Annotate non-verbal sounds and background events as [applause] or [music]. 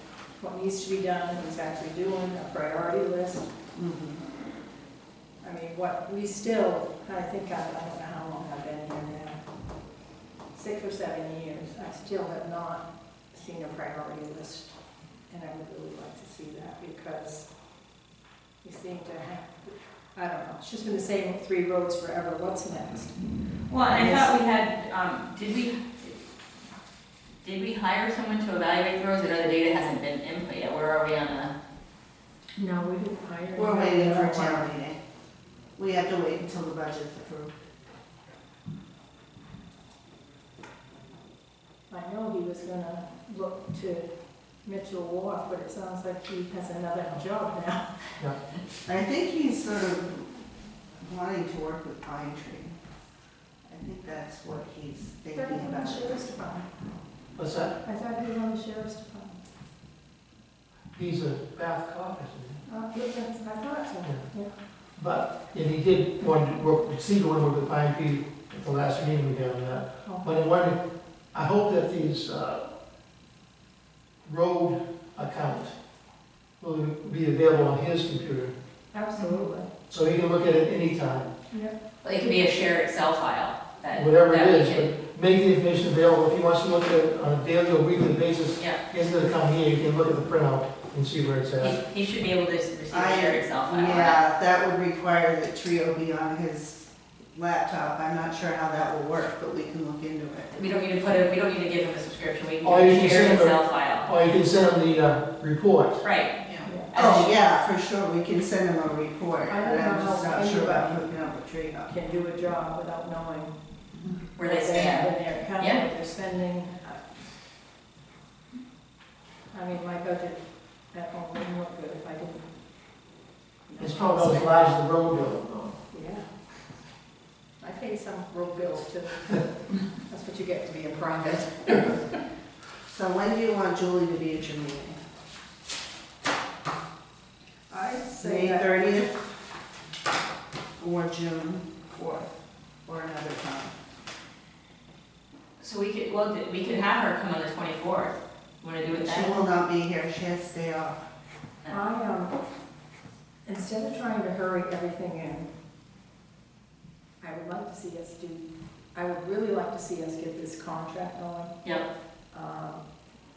what needs to be done, what he's actually doing, a priority list. Mm-hmm. I mean, what, we still, I think, I I don't know how long I've been here now, six or seven years, I still have not seen a priority list. And I would really like to see that because we seem to have, I don't know, it's just been the same three roads forever, what's next? Well, and I thought we had, um, did we, did we hire someone to evaluate the roads? I know the data hasn't been input yet. Where are we on the? No, we didn't hire. We're waiting for a town meeting. We have to wait until the budget's approved. I know he was gonna look to Mitchell Wharf, but it sounds like he has another job now. I think he's sort of wanting to work with Pine Tree. I think that's what he's thinking about. department. What's that? I thought he was on the sheriff's department. He's a Bath cop, isn't Uh, he? yeah, that's- I thought so, yeah. But, and he did want to work, see the one with the pine tree at the last meeting we had on that. Oh, But I wonder, I hope that these, uh, road account will be available on his computer, Absolutely, so he can look at it anytime, yeah. Well, it could be a shared Excel file that. whatever it that we is, could- but make the information available, if he wants to look at it on a daily or weekly basis, Yeah, he's gonna come here, he can look at the printout and see where it's at. he, he should be able to s- receive a I- shared Excel file. Yeah, that would require that Trio be on his laptop. I'm not sure how that will work, but we can look into it. We don't need to put it, we don't need to give him a subscription. We can All you give him a can shared send him- Excel file. Or you can send him the, uh, report. Right. yeah. Oh, yeah, for sure, we can send him a report, I don't but I'm know just how not sure about anybody- hooking up with Trio. Can do a job without knowing Where they stand. in their account, Yeah. what they're spending. I mean, my budget at home wouldn't look good if I didn't. It's probably not as large as the road bill, Yeah. I pay some road bills too. [laughs] That's what you get to be a private. So when do you want Julie to be at your meeting? I'd May thirtieth? Or June fourth, or another time? So we could, well, th- we could have her come on the twenty-fourth. Want to do it She then? will not be here, she has to stay off. I, um, instead of trying to hurry everything in, I would like to see us do, I would really like to see us get this contract going. Yep. um,